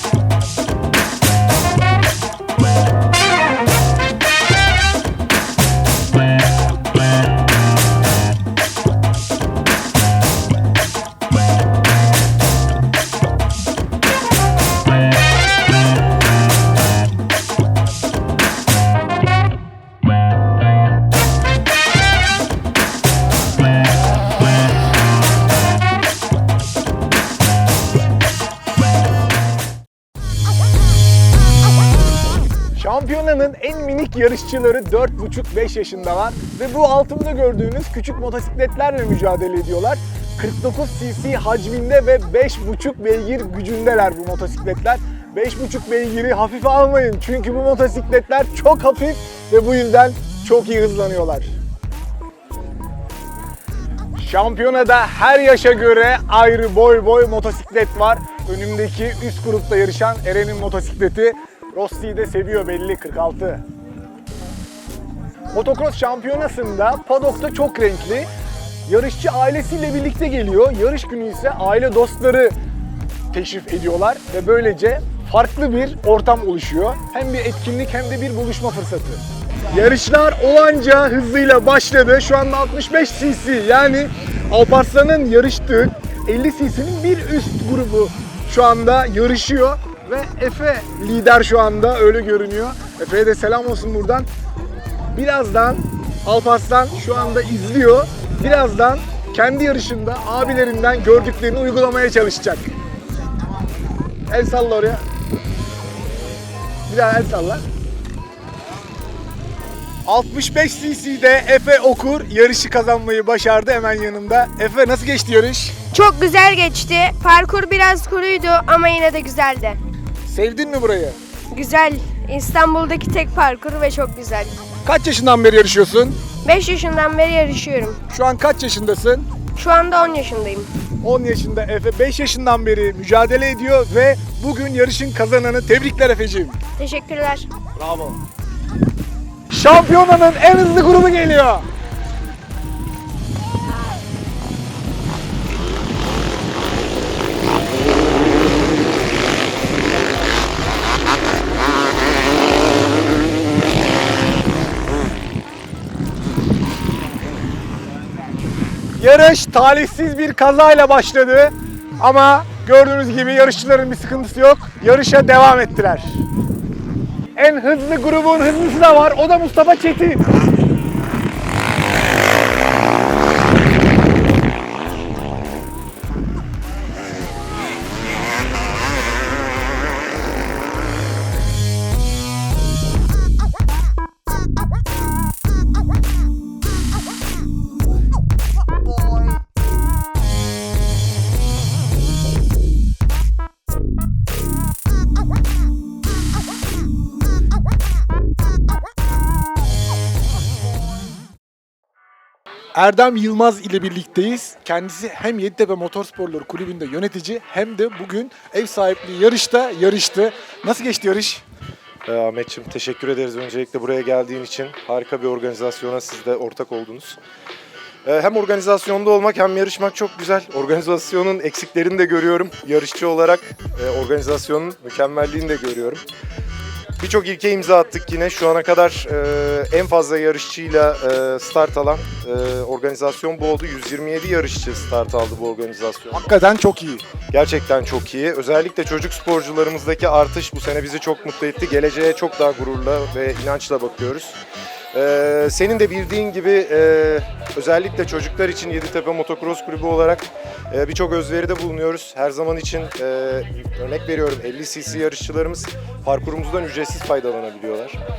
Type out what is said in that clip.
Minik yarışçıları 4,5-5 yaşındalar ve bu altımda gördüğünüz küçük motosikletlerle mücadele ediyorlar. 49 cc hacminde ve 5,5 beygir gücündeler bu motosikletler. 5,5 beygiri hafife almayın çünkü bu motosikletler çok hafif ve bu yüzden çok iyi hızlanıyorlar. Şampiyonada her yaşa göre ayrı boy boy motosiklet var. Önümdeki üst grupta yarışan Eren'in motosikleti. Rossi'yi de seviyor belli 46. Motocross şampiyonasında padokta çok renkli. Yarışçı ailesiyle birlikte geliyor. Yarış günü ise aile dostları teşrif ediyorlar ve böylece farklı bir ortam oluşuyor. Hem bir etkinlik hem de bir buluşma fırsatı. Yarışlar olanca hızıyla başladı. Şu anda 65 cc yani Alparslan'ın yarıştığı 50 cc'nin bir üst grubu şu anda yarışıyor ve Efe lider şu anda öyle görünüyor. Efe'ye de selam olsun buradan. Birazdan Alparslan şu anda izliyor. Birazdan kendi yarışında abilerinden gördüklerini uygulamaya çalışacak. El salla oraya. Bir daha el salla. 65 cc'de Efe Okur yarışı kazanmayı başardı hemen yanımda. Efe nasıl geçti yarış? Çok güzel geçti. Parkur biraz kuruydu ama yine de güzeldi. Sevdin mi burayı? Güzel. İstanbul'daki tek parkur ve çok güzel. Kaç yaşından beri yarışıyorsun? 5 yaşından beri yarışıyorum. Şu an kaç yaşındasın? Şu anda 10 yaşındayım. 10 yaşında Efe 5 yaşından beri mücadele ediyor ve bugün yarışın kazananı. Tebrikler Efe'ciğim. Teşekkürler. Bravo. Şampiyonanın en hızlı grubu geliyor. Yarış talihsiz bir kazayla başladı. Ama gördüğünüz gibi yarışçıların bir sıkıntısı yok. Yarışa devam ettiler. En hızlı grubun hızlısı da var. O da Mustafa Çetin. Erdem Yılmaz ile birlikteyiz. Kendisi hem Yeditepe Motorsporları Kulübü'nde yönetici hem de bugün ev sahipliği yarışta yarıştı. Nasıl geçti yarış? Ee, Ahmetciğim teşekkür ederiz öncelikle buraya geldiğin için. Harika bir organizasyona siz de ortak oldunuz. Ee, hem organizasyonda olmak hem yarışmak çok güzel. Organizasyonun eksiklerini de görüyorum. Yarışçı olarak e, organizasyonun mükemmelliğini de görüyorum. Birçok ilke imza attık yine. Şu ana kadar e, en fazla yarışçıyla e, start alan e, organizasyon bu oldu. 127 yarışçı start aldı bu organizasyon. Hakikaten çok iyi. Gerçekten çok iyi. Özellikle çocuk sporcularımızdaki artış bu sene bizi çok mutlu etti. Geleceğe çok daha gururla ve inançla bakıyoruz. Ee, senin de bildiğin gibi e, özellikle çocuklar için Yeditepe Motocross Kulübü olarak e, birçok özveride bulunuyoruz. Her zaman için e, örnek veriyorum 50 cc yarışçılarımız parkurumuzdan ücretsiz faydalanabiliyorlar.